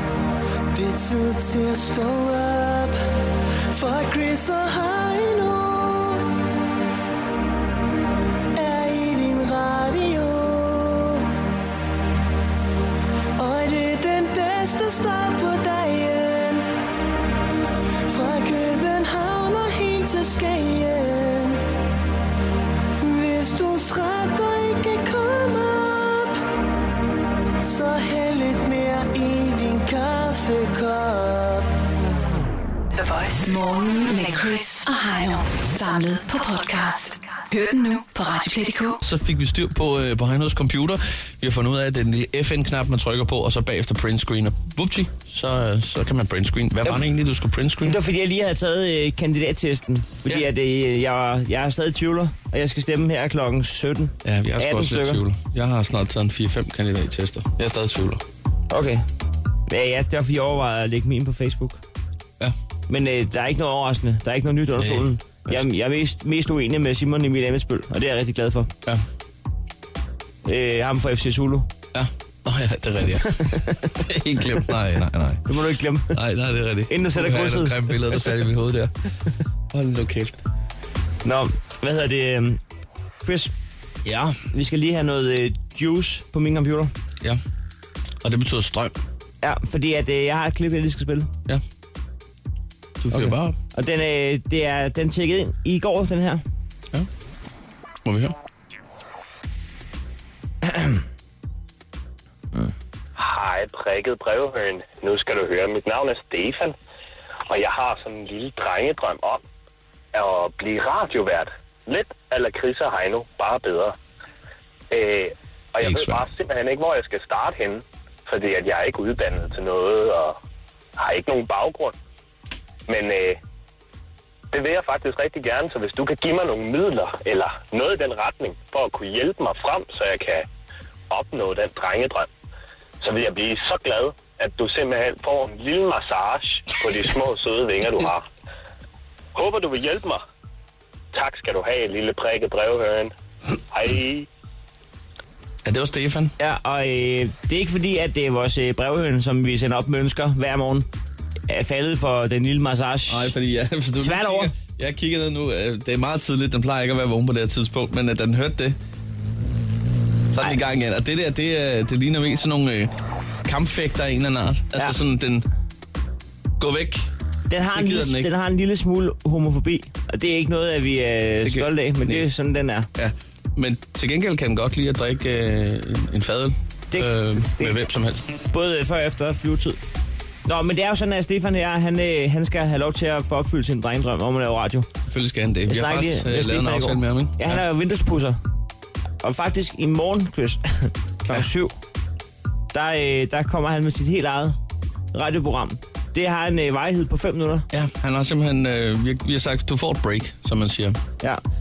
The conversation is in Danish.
次接受 up，for Chris og Heino. Er i din radio. Og det er den bedste start på dagen. Fra København og helt til Skagen. Hvis du er træt og ikke kan komme op, så hæld lidt mere i din kaffekop. The Voice. Morgen med Chris og Heino. Samlet på podcast. Hør den nu på Radioplay.dk. så fik vi styr på, øh, på Heinos computer. Vi har fundet ud af, at den lille FN-knap, man trykker på, og så bagefter print screen. Og vupti, så, øh, så kan man print screen. Hvad var det egentlig, du skulle print screen? Det var fordi, jeg lige havde taget øh, kandidattesten. Fordi Ja. ja. at, øh, jeg, var- jeg er stadig tvivler, og jeg skal stemme her klokken 17. Ja, jeg har sgu 18 også lidt stykker. tvivl. Jeg har snart taget en 4-5 kandidattester. Jeg er stadig tvivler. Okay. Ja, ja, det var fordi, jeg overvejede at lægge min på Facebook. Ja. Men øh, der er ikke noget overraskende. Der er ikke noget nyt under Nej. solen. Altså- Jeg, jeg er mest, mest uenig med Simon Emil Emelsbøl, og det er jeg rigtig glad for. Ja. Øh, ham fra FC Zulu. Ja. Nå ja, det er rigtigt. ja. det er helt glemt. Nej, nej, nej. Det må du ikke glemme. Nej, nej, det er rigtigt. Inden du sætter Uha, krydset. Det er et billede, der satte i mit hoved der. Hold nu kæft. Nå, hvad hedder det? øhm, Chris, Ja. vi skal lige have noget øh, juice på min computer. Ja. Og det betyder strøm. Ja, fordi at, øh, jeg har et klip, jeg lige skal spille. Ja. Du fyrer okay. Okay. bare op. Og den, øh, det er, den tjekkede ind i går, den her. Må vi høre? Hej, prikket brevhøen. Nu skal du høre, mit navn er Stefan, og jeg har sådan en lille drengedrøm om at blive radiovært. Lidt eller Chris og Heino, bare bedre. Øh, og jeg Ikke ved svært. bare simpelthen ikke, hvor jeg skal starte henne, fordi at jeg er ikke uddannet til noget, og har ikke nogen baggrund. Men øh, det vil jeg faktisk rigtig gerne, så hvis du kan give mig nogle midler, eller noget i den retning, for at kunne hjælpe mig frem, så jeg kan opnå den drengedrøm, så vil jeg blive så glad, at du simpelthen får en lille massage på de små søde vinger, du har. Håber, du vil hjælpe mig. Tak skal du have, lille prikket brevhøren. Hej. Ja, det var Stefan. Ja, og øh, det er ikke fordi, at det er vores øh, brevhøn, som vi sender op med ønsker hver morgen, er faldet for den lille massage. Nej, fordi jeg, hvis du Tvært kigger- over. Jeg kigger ned nu. øh, Det er meget tidligt. Den plejer ikke at være vågen på det her tidspunkt, men at den hørte det, så er den i gang igen. Og det der, det, øh, det ligner mest sådan nogle øh, kampfægter af en eller anden art. Altså Ja. sådan den... Gå væk. den, har det en gider lille, den den, ikke. den har en lille smule homofobi, og det er ikke noget, at vi er øh, kan- stolte af, men Nej. det er sådan, den er. Ja. Men til gengæld kan den godt lide at drikke øh, en- en fadel Det- øh, med det- hvem som helst. Både øh, før og efter flyvetid. Nå, men det er jo sådan, at Stefan her, han, øh, han skal have lov til at få opfyldt sin drengedrøm om at lave radio. Selvfølgelig skal han det. Vi har snakkede faktisk lige- øh, jeg lavet en snakkede i går. aftale med ham, ikke? Ja, han er jo vinduespusser. Og faktisk i morgen, Chris, klokken 7, der, øh, der kommer han med sit helt eget radioprogram. Det har en øh, varighed på 5 minutter. Ja, han har simpelthen... Øh, vi, har, vi har sagt, du får et break, som man siger. Ja.